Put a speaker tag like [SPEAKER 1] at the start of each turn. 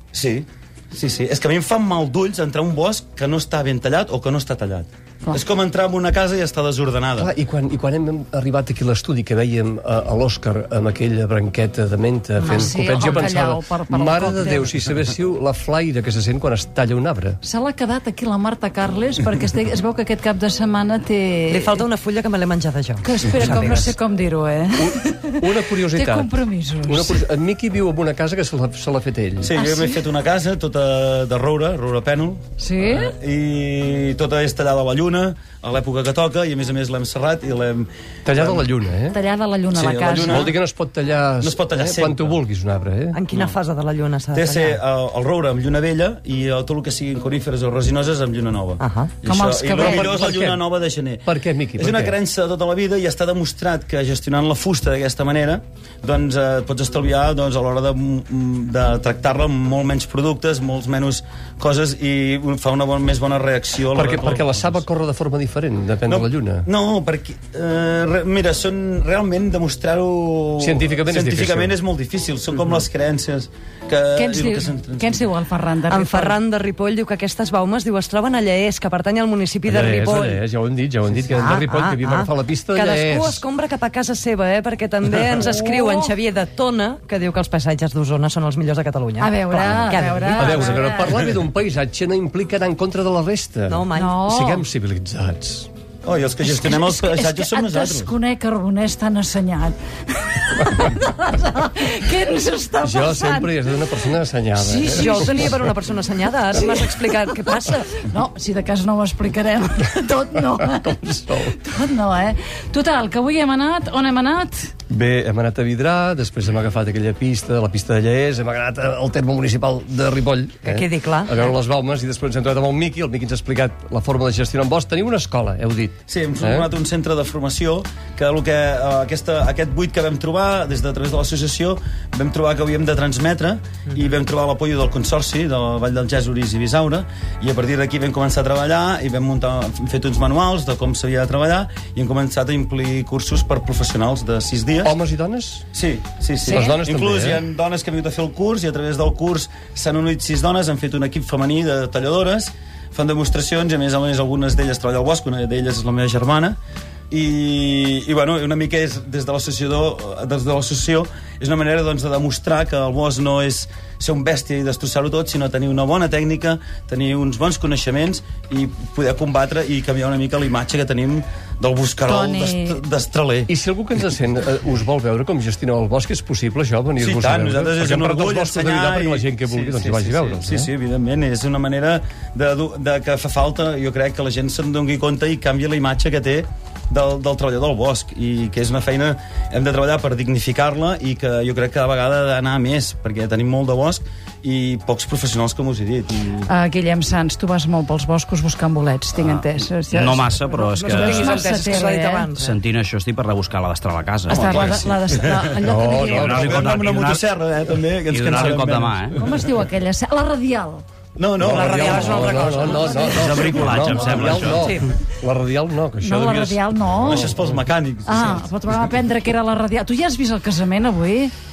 [SPEAKER 1] Sí, sí, sí. És que a mi em fan mal d'ulls entrar a un bosc que no està ben tallat o que no està tallat.
[SPEAKER 2] Clar.
[SPEAKER 1] És com entrar en una casa i està desordenada.
[SPEAKER 3] Clar, i quan, i quan hem arribat aquí a l'estudi que veiem eh, a, a l'Òscar amb aquella branqueta de menta fent
[SPEAKER 2] sí,
[SPEAKER 3] copets,
[SPEAKER 2] el
[SPEAKER 3] jo pensava,
[SPEAKER 2] callau per- per al
[SPEAKER 3] mare de
[SPEAKER 2] còctel.
[SPEAKER 3] Déu, si sabéssiu la flaire que se sent quan es talla un arbre.
[SPEAKER 2] Se l'ha quedat aquí la Marta Carles perquè es, es veu que aquest cap de setmana té...
[SPEAKER 4] Li falta una fulla que me l'he menjada jo.
[SPEAKER 2] Que espera, com no sé com dir-ho, eh?
[SPEAKER 3] Una curiositat.
[SPEAKER 2] Té compromisos.
[SPEAKER 3] Una curiositat. En Miqui viu en una casa que se l'ha se l'ha fet ell.
[SPEAKER 1] Sí,
[SPEAKER 2] Ah,
[SPEAKER 1] jo m'he
[SPEAKER 2] sí?
[SPEAKER 1] fet una casa tota de roure, roure pènol.
[SPEAKER 2] Sí?
[SPEAKER 1] Eh, I tota és tallada a la lluna, a l'època que toca, i a més a més l'hem serrat i l'hem...
[SPEAKER 3] Tallada a la lluna, eh?
[SPEAKER 2] Tallada la lluna
[SPEAKER 1] Sí,
[SPEAKER 2] a la
[SPEAKER 1] la
[SPEAKER 2] casa.
[SPEAKER 1] lluna-
[SPEAKER 3] Vol dir que no es pot tallar,
[SPEAKER 1] No es pot tallar
[SPEAKER 3] eh,
[SPEAKER 1] sempre.
[SPEAKER 3] quan tu vulguis un arbre, eh?
[SPEAKER 4] En quina fase de la lluna s'ha
[SPEAKER 1] Té
[SPEAKER 4] de
[SPEAKER 1] de ser
[SPEAKER 4] tallar?
[SPEAKER 1] el, el roure amb lluna vella i eh, tot el que siguin coníferes o resinoses amb lluna nova.
[SPEAKER 4] Ahà.
[SPEAKER 1] I
[SPEAKER 2] Com els
[SPEAKER 1] I el
[SPEAKER 2] cabells.
[SPEAKER 1] millor és la
[SPEAKER 3] Per què?
[SPEAKER 1] lluna nova de gener.
[SPEAKER 3] Per què, Miqui,
[SPEAKER 1] És
[SPEAKER 3] per
[SPEAKER 1] una
[SPEAKER 3] què?
[SPEAKER 1] creença de tota la vida i està demostrat que gestionant la fusta d'aquesta manera doncs, eh, pots estalviar doncs, a l'hora de, mm, de tractar-la amb molt menys productes, molts menys coses i fa una bon, més bona reacció. a l'hora
[SPEAKER 3] Perquè,
[SPEAKER 1] de-
[SPEAKER 3] perquè la saba corre de forma diferent, depèn de la lluna.
[SPEAKER 1] No, perquè... Eh, re, mira, són realment demostrar-ho...
[SPEAKER 3] Científicament és
[SPEAKER 1] científicament
[SPEAKER 3] difícil. Mhm.
[SPEAKER 1] és molt difícil. Són com les creences que...
[SPEAKER 2] Què ens,
[SPEAKER 1] i el
[SPEAKER 2] diu,
[SPEAKER 1] que se'n-
[SPEAKER 2] què ens diu el Ferran de
[SPEAKER 4] En
[SPEAKER 2] Ripoll?
[SPEAKER 4] Ferran de Ripoll diu que aquestes baumes diu, es troben a Lleés, que pertany al municipi de
[SPEAKER 3] Allà és,
[SPEAKER 4] Ripoll.
[SPEAKER 3] allà és, ja ho hem dit, ja ho hem dit, que ah, de Ripoll, ah, que havíem agafat la pista de
[SPEAKER 4] Cadascú
[SPEAKER 3] Llers.
[SPEAKER 4] es compra cap a casa seva, eh? perquè també ens escriu en Xavier de Tona, que diu que els paisatges d'Osona són els millors de Catalunya.
[SPEAKER 2] A veure,
[SPEAKER 4] Clar, què ha
[SPEAKER 2] a
[SPEAKER 4] de
[SPEAKER 2] veure.
[SPEAKER 4] dir?
[SPEAKER 3] A veure, però parlar bé d'un paisatge no implica anar en contra de la resta.
[SPEAKER 4] No, mai.
[SPEAKER 2] No.
[SPEAKER 3] Siguem civilitzats.
[SPEAKER 1] Oh, i els que gestionem els paisatges som
[SPEAKER 2] Et
[SPEAKER 1] nosaltres.
[SPEAKER 2] desconec, Arbonès, tan assenyat. Què ens està
[SPEAKER 3] Jo
[SPEAKER 2] passant?
[SPEAKER 3] sempre he estat una persona assenyada.
[SPEAKER 2] Sí,
[SPEAKER 3] eh?
[SPEAKER 2] sí.
[SPEAKER 4] Jo el tenia per una persona assenyada, ara m'has explicat què passa.
[SPEAKER 2] No, si de cas no ho explicarem. Tot no. Com
[SPEAKER 3] sou.
[SPEAKER 2] Tot no, eh? Total, que avui hem anat... On hem anat?
[SPEAKER 3] Bé, hem anat a Vidrà, després hem agafat aquella pista, la pista de Lleés, hem anat al terme municipal de Ripoll. eh?
[SPEAKER 4] Que quedi clar.
[SPEAKER 3] A veure les baumes i després ens hem trobat amb el Miqui, el Miqui ens ha explicat la forma de gestionar amb bosc. Teniu una escola, heu dit. Eh?
[SPEAKER 1] Sí, hem format un centre de formació que, el que eh, aquesta, aquest buit que vam trobar des de a través de l'associació vam trobar que havíem de transmetre i vam trobar l'apoyo del Consorci de la Vall del Gèsuris i Bisaura i a partir d'aquí vam començar a treballar i vam muntar, hem fet uns manuals de com s'havia de treballar i hem començat a implir cursos per professionals de sis dies.
[SPEAKER 3] Homes i dones?
[SPEAKER 1] Sí, sí, sí.
[SPEAKER 3] Les dones
[SPEAKER 1] Inclús
[SPEAKER 3] també, eh?
[SPEAKER 1] hi ha dones que han vingut a fer el curs i a través del curs s'han unit sis dones, han fet un equip femení de talladores, fan demostracions i a més a més algunes d'elles treballen al bosc, una d'elles és la meva germana, i, i bueno, una mica és, des de l'associació des de l'associació és una manera doncs, de demostrar que el bosc no és ser un bèstia i destrossar-ho tot, sinó tenir una bona tècnica, tenir uns bons coneixements i poder combatre i canviar una mica la imatge que tenim del buscarol
[SPEAKER 2] Toni.
[SPEAKER 1] d'est- d'estraler.
[SPEAKER 3] I si algú que ens sent eh, us vol veure com gestioneu el bosc, és possible això, venir-vos a
[SPEAKER 1] tant,
[SPEAKER 3] veure?
[SPEAKER 1] nosaltres és
[SPEAKER 3] eh? Perquè
[SPEAKER 1] un
[SPEAKER 3] hem parlat dels
[SPEAKER 1] orgull
[SPEAKER 3] boscos de Vidal perquè la gent que vulgui doncs, hi vagi
[SPEAKER 1] sí,
[SPEAKER 3] a veure'ls.
[SPEAKER 1] Sí,
[SPEAKER 3] eh?
[SPEAKER 1] sí, evidentment, és una manera de, du- de que fa falta, jo crec, que la gent se'n doni compte i canvia la imatge que té del, del treballador del bosc i que és una feina hem de treballar per dignificar-la i que jo crec que a vegada ha d'anar a més perquè tenim molt de bosc i pocs professionals com us he dit i...
[SPEAKER 2] Uh, Guillem Sans, tu vas molt pels boscos buscant bolets, tinc entès.
[SPEAKER 5] no massa, però és
[SPEAKER 4] Ah. No
[SPEAKER 5] que-
[SPEAKER 4] s'ho
[SPEAKER 2] No
[SPEAKER 4] tinguis
[SPEAKER 2] massa
[SPEAKER 4] entès, que
[SPEAKER 2] tele,
[SPEAKER 4] s'ha dit
[SPEAKER 2] eh?
[SPEAKER 4] abans. eh?
[SPEAKER 5] Sentint això estic per rebuscar la destral a casa.
[SPEAKER 2] Està, la, la, la, de- la, allò que li diuen.
[SPEAKER 5] no, doncs, no.
[SPEAKER 1] Podem anar amb una
[SPEAKER 5] I donar-
[SPEAKER 1] motosserra, eh, també, que ens
[SPEAKER 5] I donar-li un
[SPEAKER 1] cansarem
[SPEAKER 5] cop de mà,
[SPEAKER 1] menys.
[SPEAKER 5] eh?
[SPEAKER 2] Com es diu aquella? se- La radial.
[SPEAKER 1] No, no,
[SPEAKER 4] La radial és una altra
[SPEAKER 3] no,
[SPEAKER 4] cosa.
[SPEAKER 3] No, no, no, no.
[SPEAKER 5] És de bricolatge, em
[SPEAKER 3] No,
[SPEAKER 5] sembla,
[SPEAKER 3] radial
[SPEAKER 4] això.
[SPEAKER 3] No. La radial no, que això...
[SPEAKER 2] No, la
[SPEAKER 3] devies-
[SPEAKER 2] radial no.
[SPEAKER 1] Això és pels mecànics.
[SPEAKER 2] Ah, però tornem a aprendre que era la radial. Tu ja has vist el casament avui?
[SPEAKER 5] eh?